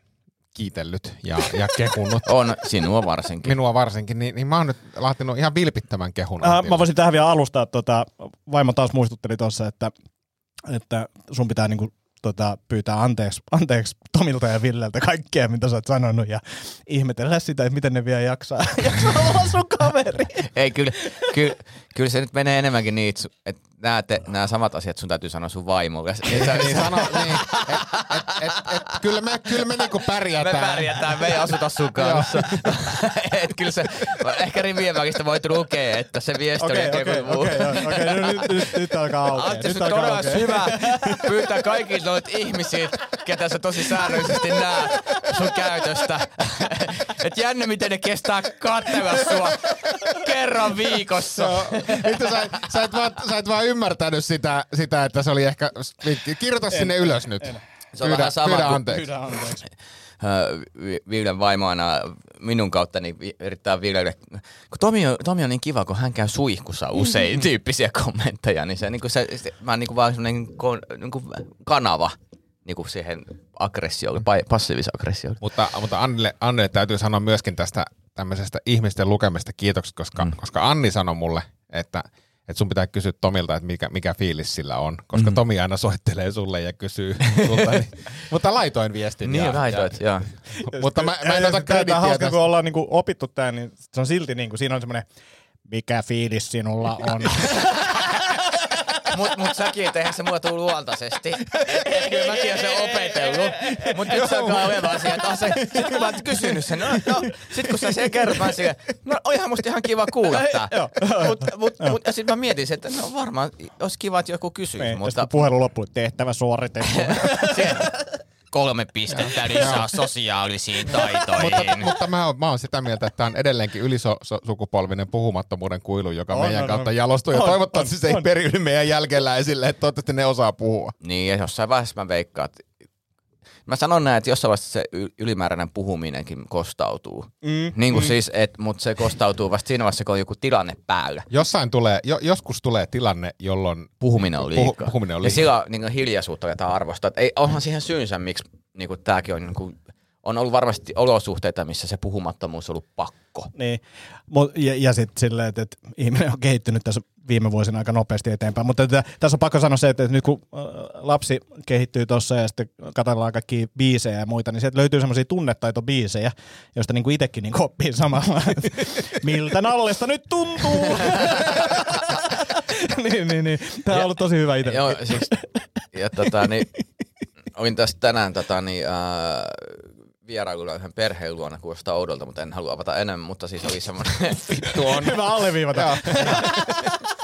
kiitellyt ja, ja kehunnut. On sinua varsinkin. Minua varsinkin, niin, niin mä oon nyt lähtenyt ihan vilpittömän kehun. Äh, antille. mä voisin tähän vielä alustaa. Tota, vaimo taas muistutteli tuossa, että, että sun pitää niinku, tota, pyytää anteeksi, anteeksi Tomilta ja Villeltä kaikkea, mitä sä oot sanonut, ja ihmetellä sitä, että miten ne vielä jaksaa, jaksaa olla sun kaveri. Ei, kyllä, kyllä, kyllä se nyt menee enemmänkin niin, että nämä, te, nämä samat asiat sun täytyy sanoa sun vaimolle. Ei sä- niin sano, niin, et, et, et, et, kyllä me, kyllä me niinku Me pärjätään. pärjätään, me ei asuta sun kanssa. Et kyllä se, ehkä rivien välistä voit lukea, että se viesti oli Okei, joku okei, muu. okei, joo, okei, no nyt, nyt, nyt alkaa aukeaa. Antti, nyt sun todella aukeaa. syvä pyytää kaikilta noita ihmisiä, ketä sä tosi säännöllisesti näet sun käytöstä. Et jännä, miten ne kestää katsella sua kerran viikossa. Joo. Vittu, sä, sä, et vaan, sä et vaan ymmärtänyt sitä, sitä, että se oli ehkä vinkki. Kirjoita sinne ylös nyt. Se on vähän sama pyydä kuin- anteeksi. Pyydä anteeksi. Ö, Vi- Villen vaimo aina minun kautta niin vi- yrittää Villelle, kun Tomi on, Tomi on niin kiva, kun hän käy suihkussa usein tyyppisiä kommentteja, niin se, niin kuin se, se mä oon niin kuin vaan semmoinen kon, niin kuin kanava niin kuin siihen aggressiolle, pa- passiivis-aggressiolle. Mutta, mutta Annille, Annille täytyy sanoa myöskin tästä tämmöisestä ihmisten lukemista kiitokset, koska, mm. koska Anni sanoi mulle, että, että sun pitää kysyä Tomilta, että mikä, mikä fiilis sillä on, koska mm. Tomi aina soittelee sulle ja kysyy sulta, niin, mutta laitoin viestin. ja, Niin, laitoit, joo. Ja, mutta mä, mä en Ja ota tää- Tää kredittiä on hauska, tästä. kun ollaan niinku opittu tää, niin se on silti niinku, siinä on semmoinen, mikä fiilis sinulla on. Mut, mut säkin, et eihän se mua tuu luontaisesti. Et, et kyllä mäkin oon sen opetellut. Mut nyt se alkaa olemaan siellä taas. se- Sit kun mä oon kysynyt sen, no, no sit kun sä sen kerrot, mä oon silleen, no on ihan musta ihan kiva kuulla tää. Joo. mut, mut, mut, ja sit mä mietin sen, että no varmaan olisi kiva, että joku kysyisi, Niin, mutta mutta... puhelu loppuu, tehtävä suoritettu. se- kolme pistettä lisää sosiaalisiin niin. Mutta, taitoihin. mutta mä, oon, mä oon sitä mieltä, että tämä on edelleenkin ylisukupolvinen puhumattomuuden kuilu, joka On, on, meidän on, kautta on. jalostuu. Ja On, toivottavasti on, se ei on. periydy meidän jälkeläisille, että toivottavasti ne osaa puhua. Niin, ja jossain vaiheessa mä veikkaan, että Mä sanon näin, että jossain vaiheessa se y- ylimääräinen puhuminenkin kostautuu. Mm, niin kuin mm. siis, et, mutta se kostautuu vasta siinä vaiheessa, kun on joku tilanne päällä. Jossain tulee, jo, joskus tulee tilanne, jolloin Puhuminen on liikaa. Puhu- puhuminen on Ja liikaa. sillä niin kuin hiljaisuutta aletaan arvostaa. Et ei, onhan siihen syynsä, miksi niin kuin tämäkin on, niin kuin, on ollut varmasti olosuhteita, missä se puhumattomuus on ollut pakko. niin. Mut- Ja, ja sitten silleen, että, että ihminen on kehittynyt tässä viime vuosina aika nopeasti eteenpäin. Mutta tätä, tässä on pakko sanoa se, että että nyt kun äh, lapsi kehittyy tuossa ja sitten katsellaan kaikki biisejä ja muita, niin sieltä löytyy semmoisia tunnetaitobiisejä, joista niinku itsekin niinku oppii samalla, että miltä nallesta nyt tuntuu. niin, niin, niin. Tämä on ollut tosi hyvä itse. Joo, siis, ja tota, niin, olin tässä tänään tota, niin, ää, vierailulla yhden perheen luona, kuulostaa oudolta, mutta en halua avata enemmän, mutta siis oli semmoinen... Vittu on. Hyvä alleviivata.